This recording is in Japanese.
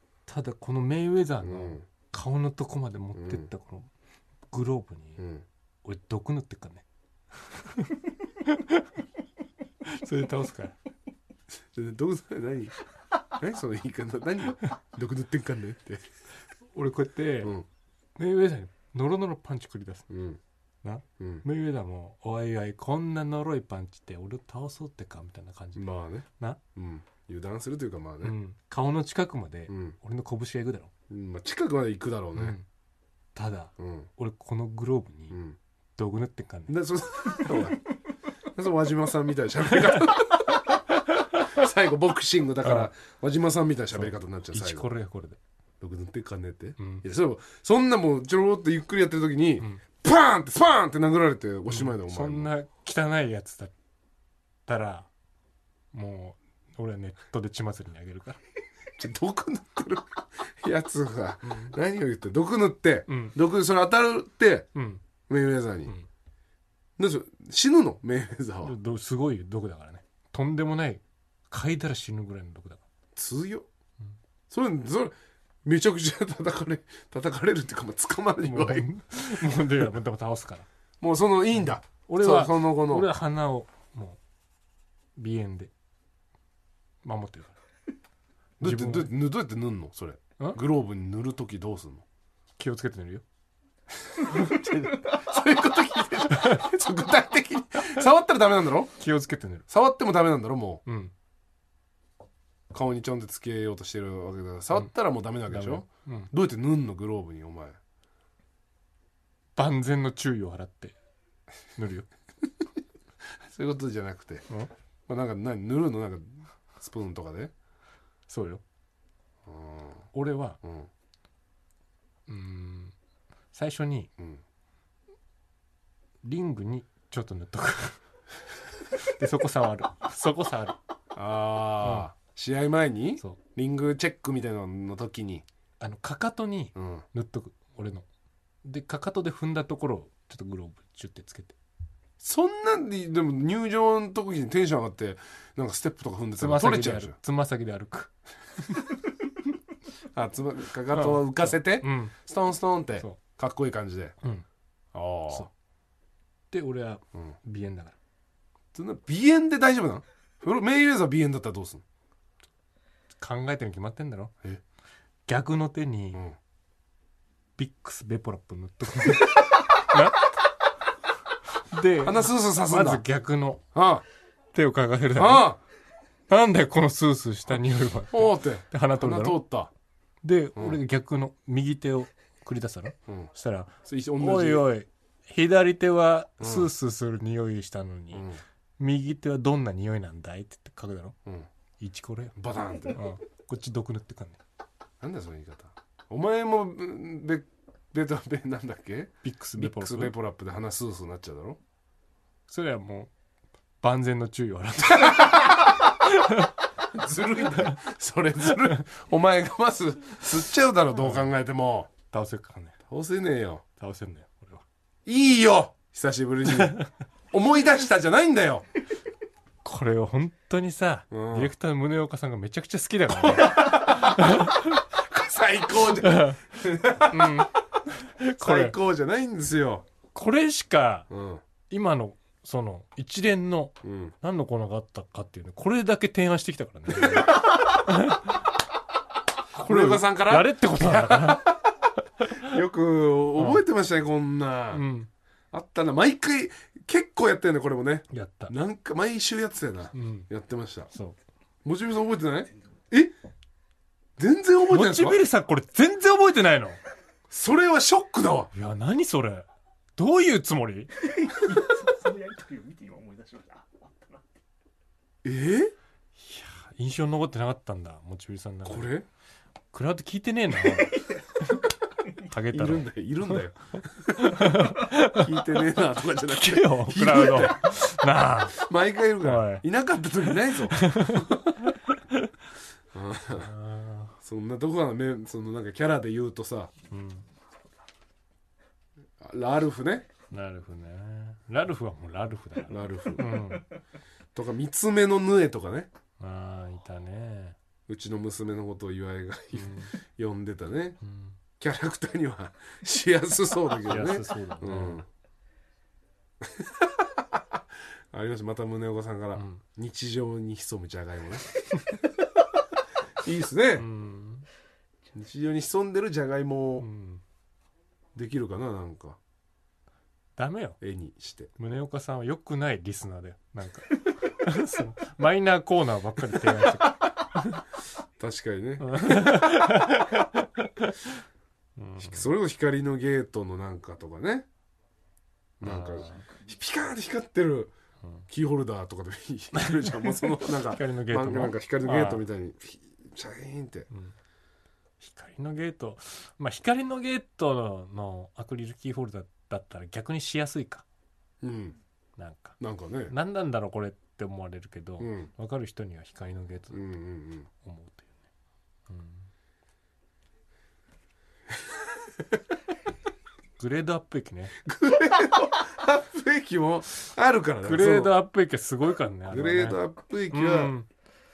ただこのメイウェザーうのん顔のとこまで持ってったこのグローブに、うん俺毒塗ってっからね それで倒すからで毒され何 何その言い方何毒塗ってんかんねって俺こうやって、うんメイウェザーにノロノロパンチ繰り出すうんなうんメイウェザーも「おいおいこんな呪いパンチって俺を倒そうってか」みたいな感じで、まあねな、うん、油断するというかまあうねん、顔の近くまでうん、俺の拳がいくだろ、まあ近くまで行くだろううねんただうん俺このグローブうにん、道具塗ってっからね、でそ おいその輪島さんみたいな喋 り方最後ボクシングだから輪島さんみたいな喋り方になっちゃう一最こ後れやこれで、毒塗ってんかんねって、うんいやそれもそんなもうちょろっとゆっくりやってる時に、うんパーンってスパーンって殴られておしまいだ、お前そんな汚いやつだったらもう俺はネットで血祭りにあげるからちょ毒塗ってるやつが何を言って毒塗って、うん毒それ当たるってうんメイウェザーに、うんなんでしょう死ぬのメイウェザーは、どどすごい毒だからねとんでもない嗅いだら死ぬぐらいの毒だか 強っそれそれめちゃくちゃ叩かれ叩かれるっていうか、まあ、捕まらるもうわもようでもうでも倒すからもうそのいいんだ俺はそうその後の俺は鼻をもう鼻炎で守ってるからどうやって自分どうやってどうやって塗んのそれグローブに塗る時どうすんの気をつけて寝るよそういうこと聞いてる そう具体的に触ったらダメなんだろ気をつけて寝る触ってもダメなんだろもうんう顔にちょんってつけようとしてるわけだから触ったらもうダメなわけでしょ、ダメうんどうやって塗んのグローブにお前万全の注意を払って塗るよそういうことじゃなくて、うんまあ、なんか何塗るのなんかスプーンとかでそうよう俺はんうんうーん最初にうんリングにちょっと塗っと くでそこ触るそこ触るああ、試合前にそうリングチェックみたいなのの時に、あのかかとにうん、塗っとく俺のでかかとで踏んだところをちょっとグローブチュッてつけてそんなんででも入場の時にテンション上がってなんかステップとか踏んでつたまら取先でれちゃう歩じゃんくつま先で歩くあつまかかとを浮かせて、うんストンストンってそかっこいい感じでううんあそうあで俺はうん鼻炎だからそんな鼻炎で大丈夫なのフロメイウェザー鼻炎だったらどうすん考えてるに決まってんだろえ逆の手にの、うん、ビックスベポラップ塗っと くなで鼻スースー刺すんまだ、ず逆のあ手をかかせ るあだろああなんだよこのスースーした匂いはおおってで鼻取る鼻だ通ろった、で俺が逆の右手を繰り出すだろうん、そしたらそれ一「緒同おじいおい左手はうんスースーする匂いしたのに、うん右手はどんな匂いなんだいって言って書くだろうんイチコロよ、バタンっうてん、こっち毒塗ってかんねなんだよその言い方お前もうんベベトベなんだっけビックスベビッポクロススベポラップで鼻スースーなっちゃうだろそれはもう万全の注意を 払ってずるいなそれずるいお前がまず吸っちゃうだろどう考えても倒せっかんね倒せねえよ倒せんね俺はいいよ久し ぶりに思い出したじゃないんだよこれを本当にさ、うんディレクターの宗岡さんがめちゃくちゃ好きだから最高じゃね、 うん、こ最れ高じゃないんですよこれしかうん今のその一連のうん何のコーナーがあったかっていうねこれだけ提案してきたからね これ岡さんかやられってことなんだかよく覚えてましたねこんな、ら、うん、あったな毎回結構やってんねこれもねやった、なんか毎週やってたよなうん、やってましたそもちみさん覚えてないえ全然覚えてうないんモでチすかベリさんこれ全然覚えてないのいそれはショックだわや何それどういうつもりそのやりとりを見て今思い出しました。ああったな。え印象に残ってなかったんだモチベリさんなんかこれクラウド聞いてね えなハゲいたるろんだよいるんだ よ聞いてねえなとかじゃなく聞てけよクラウドな あ 毎回いるからおいなかった時いないぞうんそんなとこはねそのなんかキャラで言うとさうんラルフねラルフねラルフはもうラルフだからラルフうんとか三つ目のヌエとかねああいたねうちの娘のことを岩井が う呼んでたねんキャラクターには しやすそうだけど うんね安そうだねう、ん ありましたまた宗岡さんから、うん日常に潜むじゃがいもね いいですね、うん日常に潜んでるじゃがいもうをんできるかななんかダメよ絵にして宗岡さんは良くないリスナーだよなんか そのマイナーコーナーばっかり提案してく確かにる、ね、うんそれこそ光のゲートのなんかとかねなんかあーピカーンって光ってるうんキーホルダーとかで もいいるじゃんもうそのなんか光のゲートの漫画なんか光のゲートみたいにピシャイーンってうん光のゲートまあ光のゲートのアクリルキーホルダーだったら逆にしやすいかうんなんかなんかね何なんだろうこれって思われるけど、うんうん分かる人には光のゲートうだとんうん思うというね、うん グレードアップ駅ねアップ駅もあるからねグレードアアップ駅はすごいからねあれはねグレードアップ駅うはん